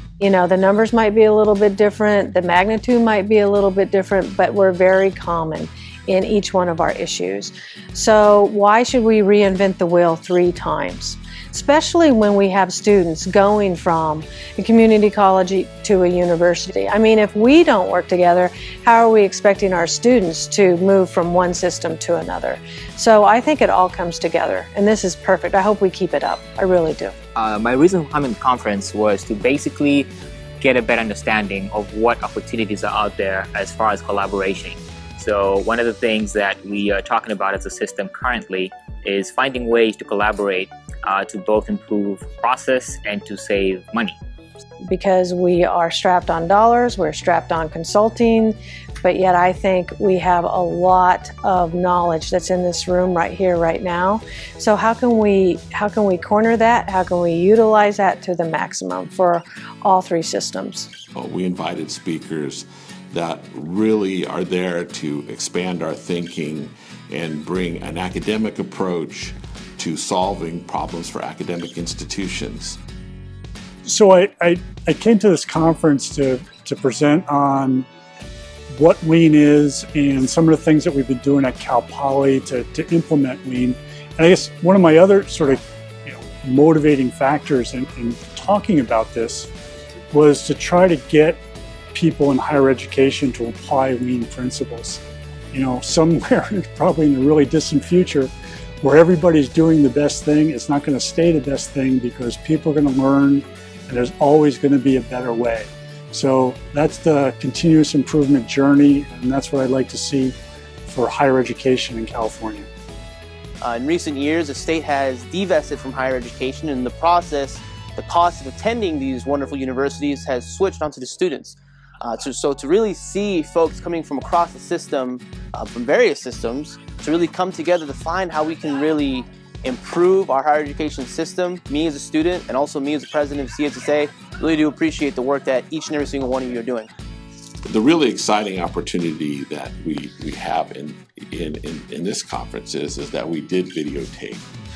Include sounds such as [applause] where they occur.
You know, the numbers might be a little bit different, the magnitude might be a little bit different, but we're very common in each one of our issues. So why should we reinvent the wheel three times? Especially when we have students going from a community college to a university. I mean, if we don't work together, how are we expecting our students to move from one system to another? So I think it all comes together, and this is perfect. I hope we keep it up. I really do. Uh, my reason for coming to the conference was to basically get a better understanding of what opportunities are out there as far as collaboration. So one of the things that we are talking about as a system currently is finding ways to collaborate uh, to both improve process and to save money. Because we are strapped on dollars, we're strapped on consulting, but yet I think we have a lot of knowledge that's in this room right here, right now. So how can we how can we corner that? How can we utilize that to the maximum for all three systems? Well, we invited speakers that really are there to expand our thinking and bring an academic approach to solving problems for academic institutions. So I, I, I came to this conference to, to present on what lean is and some of the things that we've been doing at Cal Poly to, to implement lean. And I guess one of my other sort of you know, motivating factors in, in talking about this was to try to get people in higher education to apply lean principles. You know, [laughs] somewhere probably in the really distant future, where everybody's doing the best thing, it's not going to stay the best thing because people are going to learn and there's always going to be a better way. So that's the continuous improvement journey, and that's what I'd like to see for higher education in California. Uh, in recent years, the state has divested from higher education, and in the process, the cost of attending these wonderful universities has switched onto the students. Uh, to, so to really see folks coming from across the system, uh, from various systems, to really come together to find how we can really improve our higher education system, me as a student and also me as the president of CSSA, really do appreciate the work that each and every single one of you are doing. The really exciting opportunity that we, we have in, in, in, in this conference is, is that we did videotape.